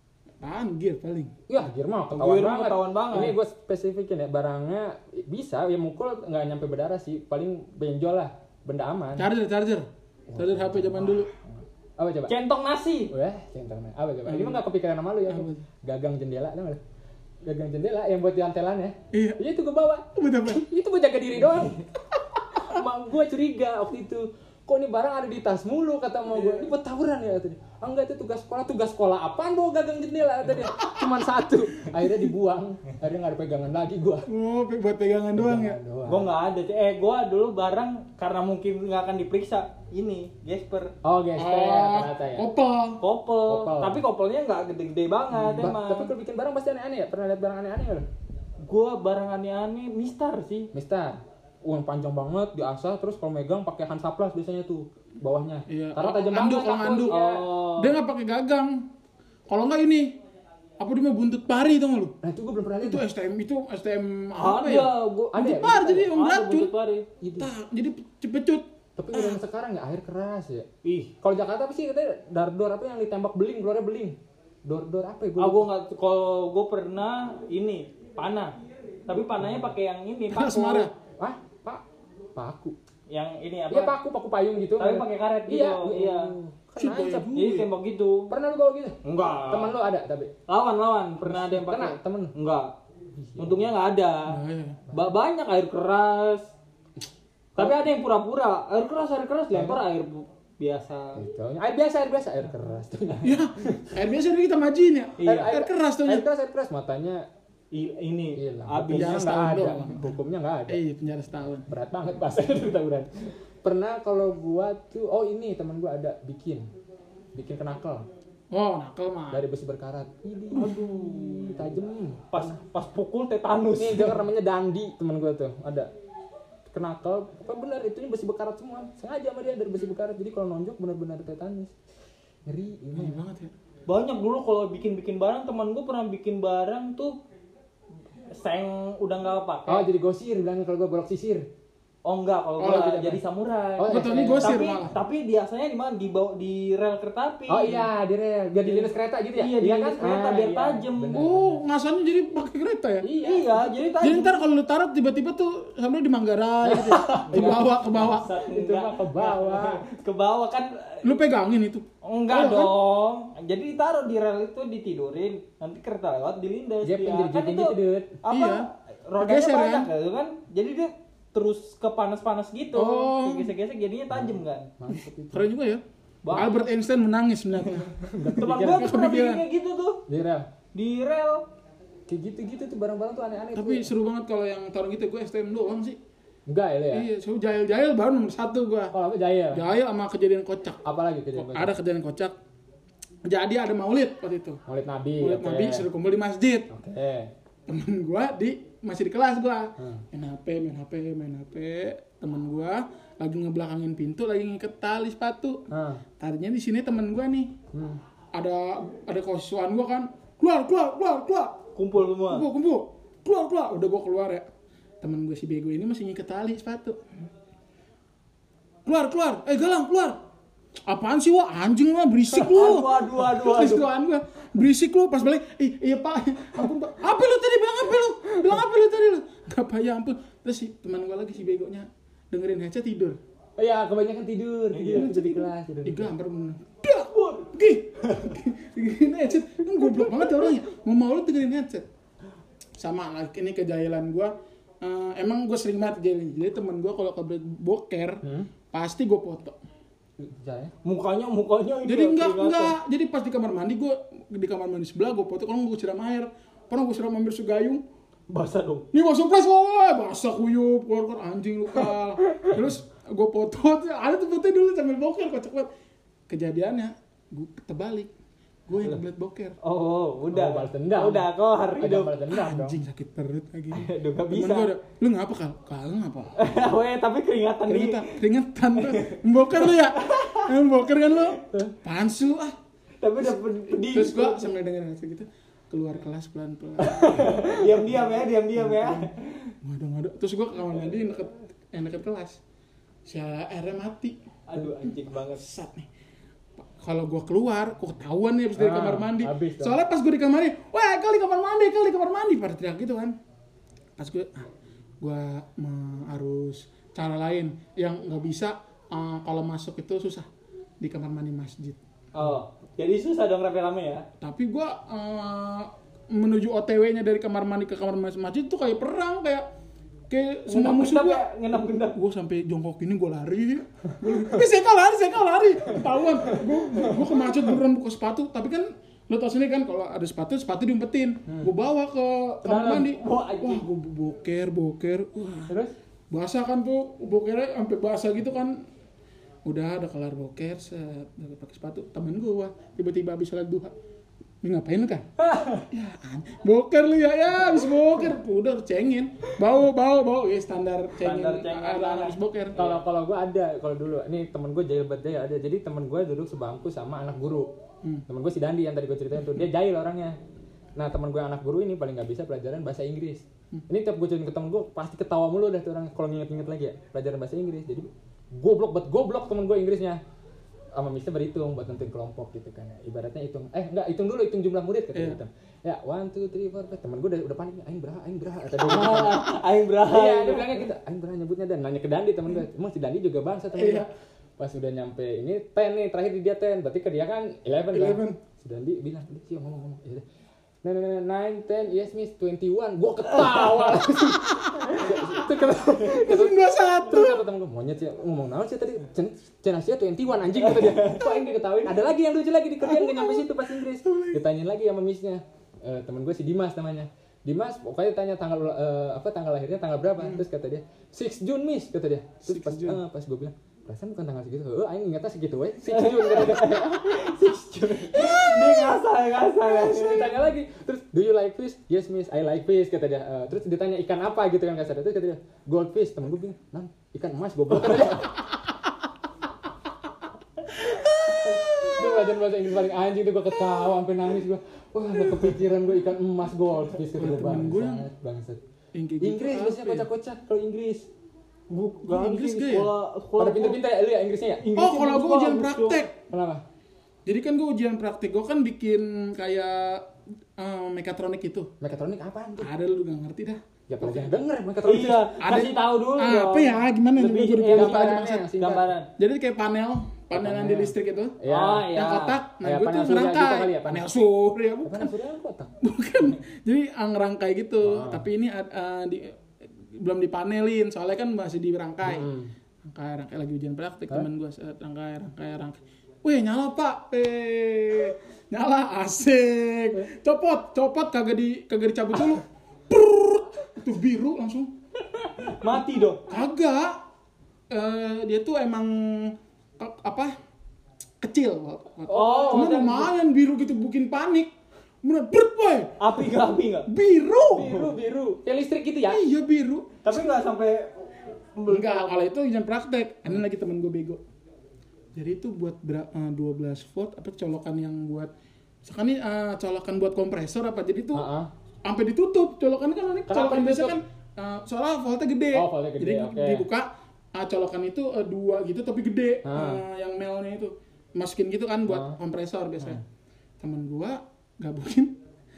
Apaan gear paling. Ya, gear mah ketahuan Gear mah banget. ketahuan banget. Ini gue spesifikin ya, barangnya bisa ya mukul nggak nyampe berdarah sih, paling benjol lah, benda aman. Charger, charger. Charger HP zaman dulu. Apa coba? centong nasi Wah, centangnya. Apa coba? Ini mah nggak kepikiran sama lu ya. Iya. Apa? Gagang jendela, tau nggak lu? Gagang jendela yang buat di antelannya. Iya. Iya itu gue bawa. Betapa? itu gue jaga diri doang. Emang gue curiga waktu itu. Kok ini barang ada di tas mulu kata Iya. mau gue. Ini buat tawuran ya tadi. Ah enggak itu tugas sekolah. Tugas sekolah apaan bawa gagang jendela tadi. Cuman satu. Akhirnya dibuang. Akhirnya nggak ada pegangan lagi gue. Oh, pe- buat pegangan doang ya. Doang. gua nggak ada eh gua dulu barang karena mungkin nggak akan diperiksa ini gesper Oh guys, ya, Ah, ternyata ya. Opel. kopel Kopel. tapi kopelnya nggak gede-gede banget Ba- emang tapi kalau bikin barang pasti aneh-aneh ya? Pernah lihat barang aneh-aneh nggak lu? gua barang aneh-aneh mistar sih Mister, uang panjang banget diasah terus kalau megang pakai hansaplas biasanya tuh bawahnya. Iya. Karena Iya. Oh, tajam anduk, banget kalau takutnya. anduk. oh Dia nggak pakai gagang. Kalau nggak ini apa dia mau buntut pari itu lu? Nah, itu gue belum pernah lihat. Itu STM itu STM apa ada ya? gua Ada gitu. ya? Par jadi om ada racun. buntut pari. Tak, jadi pecut. Tapi udah sekarang ya air keras ya. ih Kalau Jakarta apa sih katanya dardor apa yang ditembak beling, keluarnya beling. Dor-dor apa ya? Gua Ah, gua nggak. Kalau gue pernah ini panah, tapi panahnya pakai yang ini. Panas paku. marah. Hah? Pak? Ah, Paku. yang ini apa? Iya paku, paku payung gitu. Tapi pakai karet gitu, Iya, Oh, iya. Kena ancam. eh. Jadi tembok gitu. Pernah lu bawa gitu? Enggak. Ah. Temen lu ada tapi. Lawan lawan pernah ada yang Kena pakai? temen. Enggak. Untungnya nggak ada. Ah, iya. Ba- banyak air keras. Tapi ada yang pura-pura air keras air keras lempar air bu- biasa. Gitu. Air biasa, air biasa, air keras. Ya, air biasa dulu kita majuin ya. Iya. Air keras tuh. Air keras, air keras matanya I- ini hilang. habis Hukumnya Jangan nggak setahun ada. doang. Hukumnya nggak ada. Eh, penjara setahun. berat banget bahasanya cerita berat pernah kalau gua tuh oh ini teman gua ada bikin bikin kenakel Oh, nakal mah. dari besi berkarat ini aduh tajem pas pas pukul tetanus. ini dia namanya Dandi teman gua tuh ada kenakel apa benar itu besi berkarat semua sengaja sama dia dari besi berkarat jadi kalau nonjok benar-benar tetanus ngeri Ini ini banget ya. Banyak dulu kalau bikin-bikin barang teman gue pernah bikin barang tuh seng udah nggak pakai. oh jadi gosir bilangnya kalau gua bolak sisir Oh enggak Oh, kalau gua tidak jadi samurai. Oh, Betul ini eh, gosir tapi malah. tapi biasanya di mana di bawah- di rel kereta api. oh iya di rel biar di lintas kereta gitu ya Iya, di lintas kereta Ah, biar iya. tajam. Benar. Oh, ngasannya jadi pakai kereta ya. Iya, jadi Jadi tajam. ntar kalau lu taruh tiba-tiba tuh sampai di Manggarai gitu. ya. Ke bawah, ke bawah. itu mah ke bawah Ke bawah kan Lu pegangin itu. Oh, iya enggak kan? dong. Jadi ditaruh di rel itu ditidurin, nanti kereta lewat dilindas Dia dia. pinggir jepit Kan itu gitu, Dut. apa? Iya. Rodanya Geser, banyak kan? gitu kan. Jadi dia terus kepanas-panas gitu. Oh. Gesek-gesek jadinya tajam kan. mantep itu Keren juga ya. Bang. Albert Einstein menangis sebenarnya. Teman gua tuh pernah bikin Kepikiran. kayak gitu tuh di Iya, rel di rel. kayak gitu-gitu tuh barang-barang tuh aneh-aneh Tapi tuh. seru banget kalau yang taruh gitu gue STM doang sih. enggak ya lu ya Iya, so jahil-jahil baru nomor satu gua. kalau apa jahil Jahil sama kejadian kocak. apalagi kejadian Kok gua? ada kejadian kocak. Jadi ada maulid waktu itu. Maulid Nabi Maulid oke. Nabi suruh kumpul di masjid. oke Temen gua di masih di kelas gua. Hmm. Main HP, main HP, main HP. Temen gua lagi ngebelakangin pintu, lagi ngiket tali sepatu. Nah, Tadinya di sini temen gua nih. hmm. Ada ada kosiswan gua kan. Keluar, keluar, keluar, keluar. Kumpul semua. Kumpul, kumpul. Keluar, keluar. Udah gua keluar ya. Temen gue si bego ini masih ngiket tali sepatu. Keluar, keluar. Eh galang, keluar. Apaan sih wah anjing lah berisik lu. Aduh, aduh, aduh, Terus aduh. doaan gua berisik lu pas balik. Ih, iya Pak. Ampun Pak. Apa lu tadi bilang apa lu? Bilang apa lu tadi lu? Gak payah ampun. Terus si teman gua lagi si begonya dengerin aja tidur. oh iya kebanyakan tidur tidur tidur di kelas tidur di kelas. Digambar bener. Dah, wah, pergi. Dengerin headset. Kan goblok banget ya orangnya. Mau mau lu dengerin headset. Sama lah ini kejahilan gua. Eh, emang gue sering banget jahilin. Jadi temen gua kalau kebelet boker, pasti gue foto. Jahil ya? Mukanya mukanya ini Jadi yang enggak kelihatan. enggak. Jadi pas di kamar mandi gue di kamar mandi sebelah gue foto kalau gue siram air. Pernah gue siram ambil segayung. basah dong. Nih gue surprise woi, basah kuyup, keluar keluar anjing lu Kal. Terus gue foto, ada tuh foto dulu sambil boker kocak banget. Kejadiannya gue terbalik. Gue yang kebelet boker. Oh, Oh, udah. balas dendam. Udah, kelar ada hidup. balas dendam dong Anjing sakit perut lagi. Aduh, gak Temen bisa. gua udah, lu ngapa Kal? Kal ngapa? Weh, tapi keringatan di Keringetan, keringetan terus. Boker lu ya? Yang boker kan lu? Pansu ah. tapi udah pedih. Terus gue sambil dengerin lagu gitu keluar kelas pelan-pelan. diam-diam ya, diam-diam ya. Ngada-ngada. Terus gue ke kamar mandi yang deket, yang deket kelas. Si airnya mati. Aduh, anjing banget. Sat nih. Kalau gue keluar, kok ketahuan nih abis dari Ah, kamar mandi. habis dong. Soalnya pas gue di kamar mandi, wah kali kamar mandi, kali kamar mandi. Pada teriak gitu kan. Pas gue, ah, gue me- harus cara lain yang nggak bisa eh, kalau masuk itu susah di kamar mandi masjid. Oh, jadi susah dong rame-rame ya. Tapi gue eh, menuju OTW-nya dari kamar mandi ke kamar mandi masjid tuh kayak perang kayak kayak semua musuh gue ngenap gendap. gue sampai jongkok ini gue lari gue lari seka lari seka lari ketahuan gue gue kemacut beneran buka sepatu tapi kan lo tau sini kan kalau ada sepatu sepatu diumpetin gue bawa ke kamar Dalam. mandi wah Wah, anjing. gue boker boker Uh, wah terus basah kan tuh bokernya sampai basah gitu kan udah ada kelar boker set udah pakai sepatu temen gue tiba-tiba habis sholat duha ini ngapain lu kan ya an- boker lu ya ya habis boker udah cengin bau bau bau ya standar cengin Standar cengin ada parah. anak habis boker kalau kalau gua ada kalau dulu ini temen gua jahil banget jahil ada jadi temen gua duduk sebangku sama anak guru temen gua si Dandi yang tadi gua ceritain tuh dia jahil orangnya nah temen gua anak guru ini paling nggak bisa pelajaran bahasa Inggris ini tiap gua ceritain ke temen gua pasti ketawa mulu dah tuh orang kalau nginget-nginget lagi ya pelajaran bahasa Inggris jadi goblok buat goblok temen gua Inggrisnya sama mister berhitung buat nentuin kelompok gitu kan ya. Ibaratnya hitung, eh enggak hitung dulu hitung jumlah murid kata dia gitu. Ya, one, two, three, four, five. Temen gue udah, udah panik, aing beraha, aing beraha. Kata dia gitu. Iya, Aing berani. dia bilangnya gitu. Aing pernah nyebutnya dan nanya ke Dandi temen gue. Emang si Dandi juga bangsa temen gue. Iya. Pas udah nyampe ini ten nih terakhir di dia ten. Berarti ke dia kan eleven kan. 11. Si Dandi bilang, "Udah sih ngomong ngomong." Ya udah. Nine, nine, nine, nine, ten, yes miss, twenty-one. Gua ketawa langsung. Itu ketawa. Itu Dua satu. Terus kata temen gue, monyet sih, ngomong naon sih tadi, cen, cen Asia 21 anjing kata dia Kok yang diketawain, ada lagi yang lucu lagi di kerjaan gak nyampe situ pas Inggris Ditanyain lagi sama missnya, Eh temen gue si Dimas namanya Dimas pokoknya tanya tanggal ula- eh, apa tanggal lahirnya tanggal berapa terus kata dia 6 June miss kata dia 6 terus Hmm. pas June. eh, pas gue bilang perasaan bukan tanggal segitu eh aing ingatnya segitu we 6 June kata dia 6 June Dia ngasal, ngasal. ya. Terus ditanya lagi terus do you like fish yes miss I like fish kata dia Eh, terus ditanya ikan apa gitu kan kasar terus kata dia goldfish temen gue bilang nan ikan emas goblok kata dia itu pelajaran bahasa Inggris paling anjing tuh gue ketawa sampai nangis gue wah gak kepikiran gue ikan emas goldfish kata gue Temen gua yang- bangsat bangsat Yang kayak gitu Inggris apa biasanya ya? kocak-kocak kalau Inggris Bukan Inggris sih, gak ya? sekolah sekolah pada pinter-pinter ya lu ya Inggrisnya ya Oh, kalau gue ujian bagus, praktek. kenapa Jadi kan gue ujian praktek, gue kan bikin kayak eh, mekatronik itu. mekatronik apaan tuh Ada lu gak ngerti dah. ya pernah denger Yuk. mekatronik Iya, Ada- kasih tahu dulu. Ah, dong. apa ya? Gimana nih? Lebih Gua jadi eh, lupa gambaran gimana? aja, singkat. Gambaran. Jadi kayak panel, panel yang di Panel. listrik itu. Ya. Oh, iya. Yang kotak, nah Ya, gue panel tuh surya gitu ngerangkai. kali ya, panel. panel surya, bukan. Apaan surya kotak bukan jadi ah, ngerangkai gitu Oh. tapi ini ad- ah, di, belum dipanelin soalnya kan masih dirangkai Hmm. rangkai rangkai lagi ujian praktik teman gue set rangkai rangkai rangkai Wih nyala pak, eh nyala asik, copot copot kagak di kagak dicabut dulu, Prrrt. itu biru langsung Mati dong. kagak Eh, dia tuh emang ke- apa kecil, Oh, cuman maksudnya- lumayan biru gitu bikin panik, bener berat boy, Api nggak api nggak? biru biru biru ya listrik gitu ya iya biru Tapi nggak sampai enggak kalau itu izin praktek ini lagi temen gue bego jadi itu buat bera- eh, 12 volt apa colokan yang buat misalkan ini eh, colokan buat kompresor apa jadi tuh Heeh. sampai ditutup colokan kan ini Kenapa colokan biasa ditutup? kan eh, soalnya voltnya gede, Oh, voltnya gede, jadi oke. dibuka eh, colokan itu eh, dua gitu tapi gede Ah. eh, yang melnya itu masukin gitu kan buat Ah. kompresor biasanya temen gua gabungin